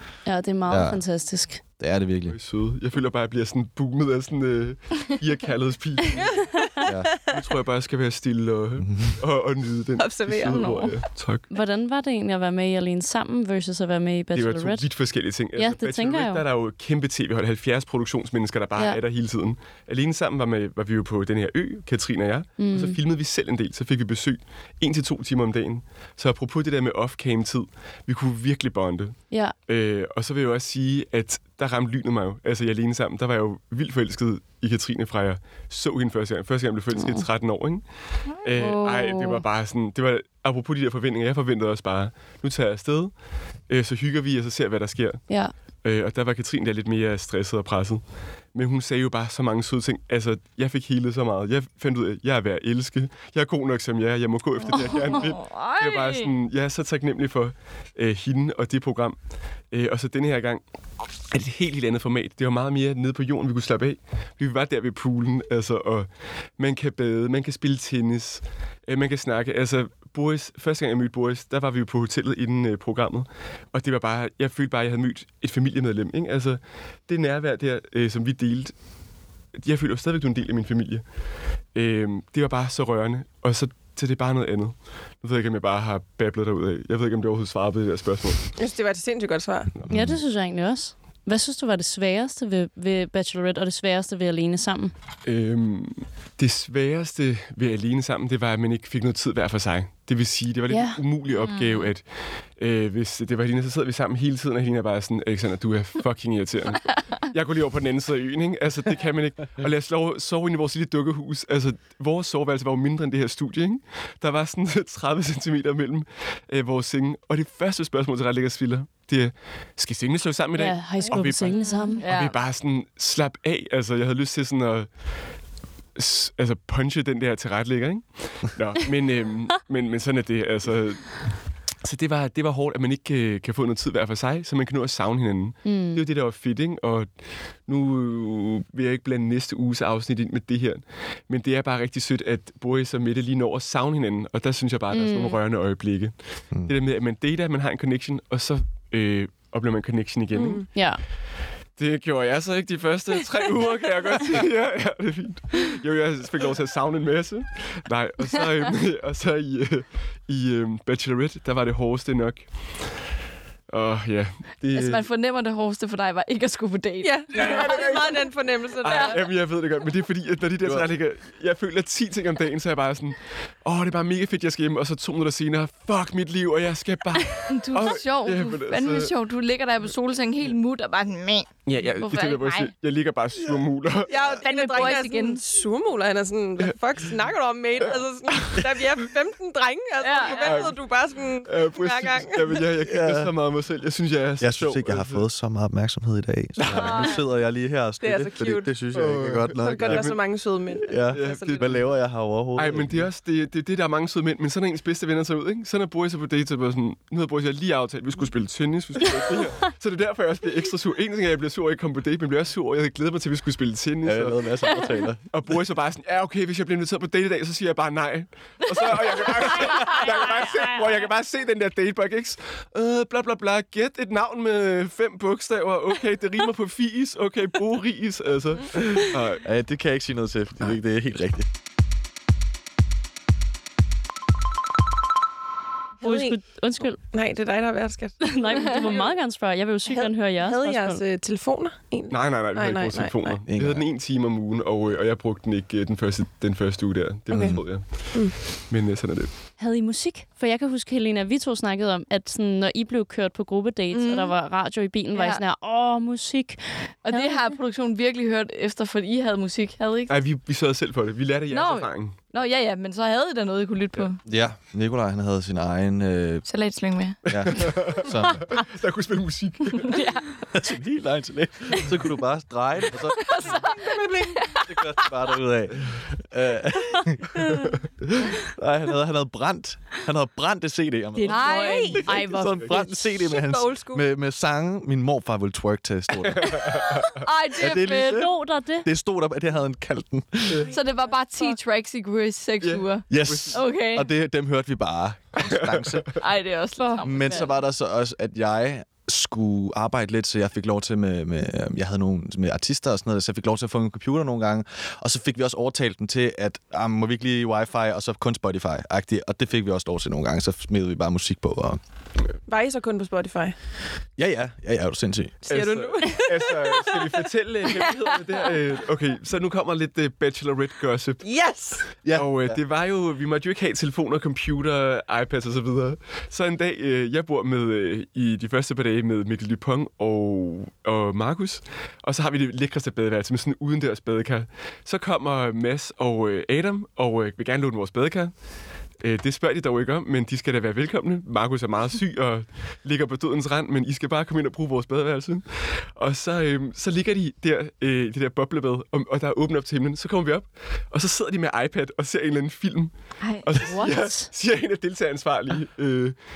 Ja, det er meget ja. Ja. fantastisk. Det er det virkelig. Det er søde. Jeg føler bare, at jeg bliver sådan boomet af sådan øh, i af kærlighedspil. ja. Nu tror jeg bare, jeg skal være stille og, og, og nyde den. de Observere. søde Nå. ord, ja. Tak. Hvordan var det egentlig at være med i Alene Sammen versus at være med i Det var Bachelorette? to vidt forskellige ting. Altså, Ja, det tænker jeg jo. Der er der jo kæmpe tv-hold, 70 produktionsmennesker, der bare Ja. ja. er der hele tiden. Alene sammen var, med, var vi jo på den her ø, Katrine og jeg, Mm. mm. og så filmede vi selv en del, så fik vi besøg en til to timer om dagen. Så apropos det der med off-cam tid, vi kunne virkelig bonde. Ja. Øh, og så vil jeg også sige, at der ramte lynet mig jo. Altså, jeg alene sammen, der var jeg jo vildt forelsket i Katrine, fra jeg så hende første gang. Første gang blev jeg forelsket i 13 år, ikke? Øh, ej, det var bare sådan, det var, apropos de der forventninger, jeg forventede også bare, nu tager jeg afsted, øh, så hygger vi, og så ser hvad der sker. Ja. Øh, og der var Katrine der lidt mere stresset og presset. Men hun sagde jo bare så mange søde ting. Altså, jeg fik helet så meget. Jeg fandt ud af, at jeg er værd at elske. Jeg er god nok som jeg er. Jeg må gå efter det, jeg gerne vil. Jeg er bare sådan, jeg er så taknemmelig for øh, hende og det program. Øh, og så denne her gang er det et helt, helt andet format. Det var meget mere nede på jorden, vi kunne slappe af. Vi var der ved poolen, altså, og man kan bade, man kan spille tennis, øh, man kan snakke. Altså, Boris, første gang jeg mødte Boris, der var vi jo på hotellet inden øh, programmet, og det var bare, jeg følte bare, at jeg havde mødt et familiemedlem, ikke? Altså, det nærvær der, øh, som vi delte, jeg føler jo stadigvæk, du er en del af min familie. Øh, det var bare så rørende, og så til det er bare noget andet. Nu ved jeg ikke, om jeg bare har bablet derud af. Jeg ved ikke, om det overhovedet svarede på det der spørgsmål. Jeg synes, det var et sindssygt godt svar. Mm. Ja, det synes jeg egentlig også. Hvad synes du var det sværeste ved, ved Bachelorette, og det sværeste ved Alene Sammen? Øhm, det sværeste ved alene sammen, det var, at man ikke fik noget tid hver for sig. Det vil sige, det var lidt Ja. Mm. ja. en umulig opgave, at øh, hvis det var Helena, så sidder vi sammen hele tiden, og Helena er bare sådan, Alexander, du er fucking irriterende. Jeg går lige over på den anden side af øen, ikke? Altså, det kan man ikke. Og lad os lov, sove inde i vores lille dukkehus. Altså, vores soveværelse var jo mindre end det her studie, ikke? Der var sådan 30 cm mellem øh, vores senge. Og det første spørgsmål til retlægger Sviller, det er, skal sengene slå sammen i dag? Ja, har I Og vi skubbet bare- sengene sammen? og vi bare sådan, slap af. Altså, jeg havde lyst til sådan at s- altså punche den der tilretlægger, ikke? Nå, men, øhm, men, men sådan er det, altså... Så det var, det var hårdt, at man ikke øh, kan, kan få noget tid hver for sig, så man kan nå at savne hinanden. Mm. Det er jo det, der var fedt, ikke? Og nu øh, vil jeg ikke blande næste uges afsnit ind med det her. Men det er bare rigtig sødt, at Boris og Mette lige når at savne hinanden, og der synes jeg bare, at der er sådan Mm. nogle rørende øjeblikke. Mm. Det der med, at man dater, man har en connection, og så øh, oplever man connection igen, mm. ikke? Ja. Det gjorde jeg så ikke de første tre uger, kan jeg godt sige. Ja, ja, det er fint. Jo, jeg fik lov til at savne en masse. Nej, og så, øhm, og så i, øh, i øhm, Bachelorette, der var det hårdeste nok. Og ja, det... øh, Altså, man fornemmer det hårdeste for dig, var ikke at skulle på date. Ja, det er meget den fornemmelse der. Ej, jamen, jeg ved det godt, men det er fordi, at når de der trælinger, jeg føler 10 ting om dagen, så er jeg bare sådan, åh, det er bare mega fedt, jeg skal hjem, og så to minutter senere, fuck mit liv, og jeg skal bare... Du er Og- sjov, Jamen, du er fandme altså- sjov. Du ligger der på solsengen helt mut og bare sådan, meh. Ja, ja, Hvorfor det, er det, det jeg, bare mig? sige. jeg ligger bare surmuler. Jeg er Fandme den dreng, Boris der er igen. sådan surmuler. Han er sådan, hvad fuck snakker du om, mate? Altså, sådan, der vi er 15 drenge, altså, ja, ja. du er bare sådan Ja, hver præcis. gang. Jamen, jeg, jeg kan ja. så meget mig selv. Jeg synes, jeg er altså. Jeg synes ikke, jeg har fået så meget opmærksomhed i dag. Så Nej. nu sidder jeg lige her og Det er skal så det, fordi cute. det synes jeg ikke er godt Så er nok. det godt, der er så Ja. mange søde mænd. Ja, det, hvad laver jeg her overhovedet? Nej, men det er også det, det, er det, der er mange søde mænd, men sådan er ens bedste venner så ud, ikke? Sådan er Boris og på date, så var sådan, nu havde Boris og jeg lige aftalt, vi skulle spille tennis, vi skulle spille det her. Så det er derfor, jeg også bliver ekstra sur. En ting er, at jeg bliver sur over, at jeg kom på date, men jeg bliver også sur over, at jeg havde glædet mig til, at vi skulle spille tennis. Ja, jeg lavede en masse aftaler. Og Boris var bare sådan, ja, okay, hvis jeg bliver inviteret på date i dag, så siger jeg bare nej. Og så, og jeg kan bare, jeg kan bare se, hvor jeg kan bare se den der datebug, ikke? Øh, bla bla bla, gæt et navn med fem bogstaver, okay, det rimer på fis, okay, Boris, altså. Ja, det kan jeg ikke sige noget til, fordi det, det er helt rigtigt. Boris, gud- undskyld. Nej, det er dig, der er værd, skat. Nej, men du må meget gerne spørge. Jeg vil jo sygt gerne høre jeres Havde I jeres spørgsmål. øh, telefoner egentlig? Nej, nej, nej, vi Nej, har ikke nej, brugt nej, telefoner. nej. Nej, nej. Vi havde den en time om ugen, og, øh, og jeg brugte den ikke øh, den første, den første uge der. Det Okay. okay. jeg. Mm. Men øh, sådan er det. Havde I musik? For jeg kan huske, Helena, vi to snakkede om, at sådan, når I blev kørt på gruppedates, mm. og der var radio i bilen, ja. var I Ja. sådan her, åh, musik. Og det har produktionen virkelig hørt efter, fordi I havde musik, havde I ikke? Nej, vi, vi sad selv for det. Vi lærte af jeres Nå. erfaring. Nå, ja, ja, men så havde I da noget, I kunne lytte på. Ja, Nikolaj han havde sin egen... Øh, Salatslyng med. ja, som, Ah. der kunne spille musik. sin helt egen talent. Så kunne du bare dreje det, og så det kørte det bare derud af. Nej, han havde, han havde brændt. Han havde brændt det CD. om Det er noget. løgn. Ej, hvor Sådan en brændt CD med, hans, med, med sange. Min morfar ville twerk til, stod der. Ej, det Er er, det lige fedt. Øh. det? Lå der det? Det stod der, at det havde han kaldt den. Så det var bare 10 tracks, I kunne høre i 6 yeah. uger? Yes. Okay. Og det, dem hørte vi bare. Konstance. Ej, det er også lidt travlt. Men så var der så også, at jeg skulle arbejde lidt, så jeg fik lov til med, med øhm, jeg havde nogle med artister og sådan noget, så jeg fik lov til at få en computer nogle gange, og så fik vi også overtalt den til, at ah, må vi ikke lige wifi, og så kun Spotify-agtigt, og det fik vi også lov til nogle gange, så smed vi bare musik på, og Var I så kun på Spotify? ja, ja, ja, ja, er du sindssyg. Siger du nu? altså, skal vi fortælle øh, hemmelighederne der? Øh, okay, så nu kommer lidt øh, bachelorette gossip. Yes! Ja, og øh, det var jo, vi måtte jo ikke have telefoner, computer, iPads og så videre. Så en dag, øh, jeg bor med øh, i de første par dage med Mikkel Dupont og, og Markus, og så har vi det lækreste badeværelse med sådan en udendørs badekar. Så kommer Mads og øh, Adam og øh, vil gerne låne vores badekar. Øh, det spørger de dog ikke om, men de skal da være velkomne. Markus er meget syg og ligger på dødens rand, men I skal bare komme ind og bruge vores badeværelse. Og så, øh, så ligger de der, øh, i det der boblebad, og, og der er åbent op til himlen. Så kommer vi op, og så sidder de med iPad og ser en eller anden film. Ej, og så what? Siger, siger en af deltageransvarlige, øh,